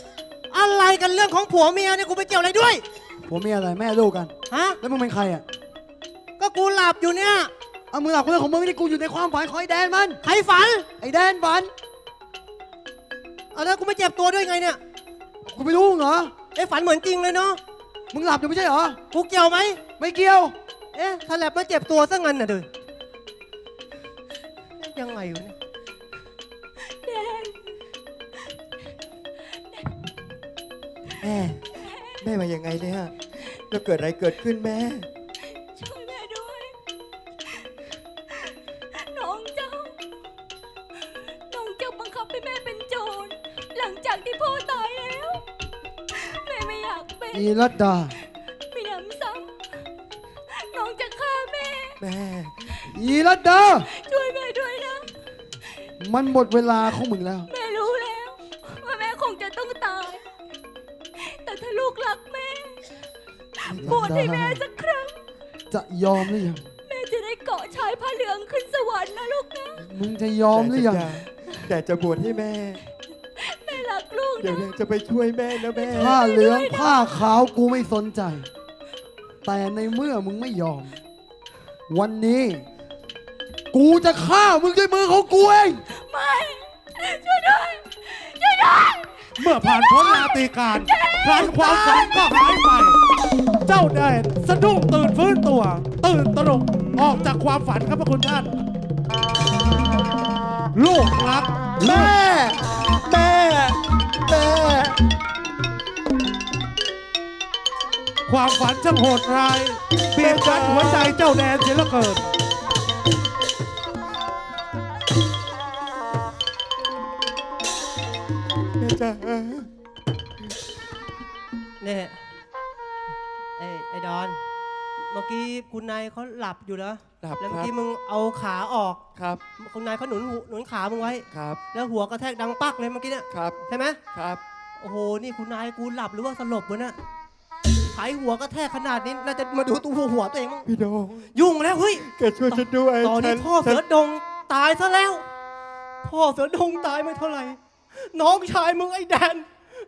อะไรกันเรื่องของผัวเมียเนี่ยกูไปเกี่ยวอะไรด้วย ผมมีอะไรแม่ลูกกัน ฮะ แล้วมึงเป็นใครอะก็กูหลับอยู่เนี่ย เอามึงหลับกูเรื่องของมึงนี่กูอยู่ในความฝันของไอ้แดนมัน ใครฝัน ไอ้แดนฝัน เอาแล้วกูไม่เจ็บตัวด้วยไงเนี่ย กูไม่รู้เหรอ เอ๊ะฝันเหมือนจริงเลยเนาะ มึงหลับอยู่ไม่ใช่เหรอ กูเกี่ยวไหม ไม่เกี่ยว เอ๊ะถ้าแลบมาเจ็บตัวซะงั้นน่ะเดิยังไงวะเนี่ย แม่ แม่มายังไงเนี่ยแล้วเกิดอะไรเกิดขึ้นแม่ ช่วยแม่ด้วย น้องเจ้า น้องเจ้าบังคับให้แม่เป็นโจร หลังจากที่พ่อตายแล้ว แม่ไม่อยากเป็นอีรัตดา มีน้ำซ้ำน้องจะฆ่าแม่ แม่ อีรัตดา ช่วยแม่ด้วยนะ มันหมดเวลาของมึงแล้วแม่รู้แล้ว ให้แม่สักครั้ง จะยอมหรือยัง แม่จะได้เกาะชายผ้าเหลืองขึ้นสวรรค์นะลูกนะ มึงจะยอมหรือยัง แต่จะบวชให้แม่ แม่รักลูกเดี๋ยวนะแม่จะไปช่วยแม่นะแม่ ผ้าเหลืองผ้าขาวกูไม่สนใจ แต่ในเมื่อมึงไม่ยอม วันนี้ กูจะฆ่ามึงด้วยมือของกูเอง ไม่ ช่วยด้วย ช่วยด้วย เมื่อผ่านพ้นราตรีการพลันความฝันก็หายไป เจ้าแดนสะดุ้งตื่นฟื้นตัว ตื่นตระหนกออกจากความฝันครับพระคุณท่าน ลูกรักแม่แม่แม่ความฝันช่างโหดร้ายเปลี่ยนกันหัวใจเจ้าแดนเสียเหลือเกินแม่จ๋า เนี่ยไอ้ไอ้ดอน เมื่อกี้คุณนายเขาหลับอยู่แล้วหลับแล้วคเมื่อรับกี้มึงเอาขาออก ครับคุณนายเขาหนุนหูหนุนขามึงไว้ ครับแล้วหัวกระแทกดังปักเลยเมื่อกี้เนี่ยครับใช่ไหมครับโอ้โหนี่คุณนายกูหลับหรือว่าสลบวะเนี่ยหายหัวกระแทกขนาดนี้น่าจะมาดูตัวหัวตัวเองมั้งพี่โดงยุ่งแล้วเฮ้ย แกช่วยฉันด้วยตอนนี้ฉัพ่อเสือดงตายซะแล้ว พ่อเสือดงตายไม่เท่าไหร่ น้องชายมึงไอ้แดน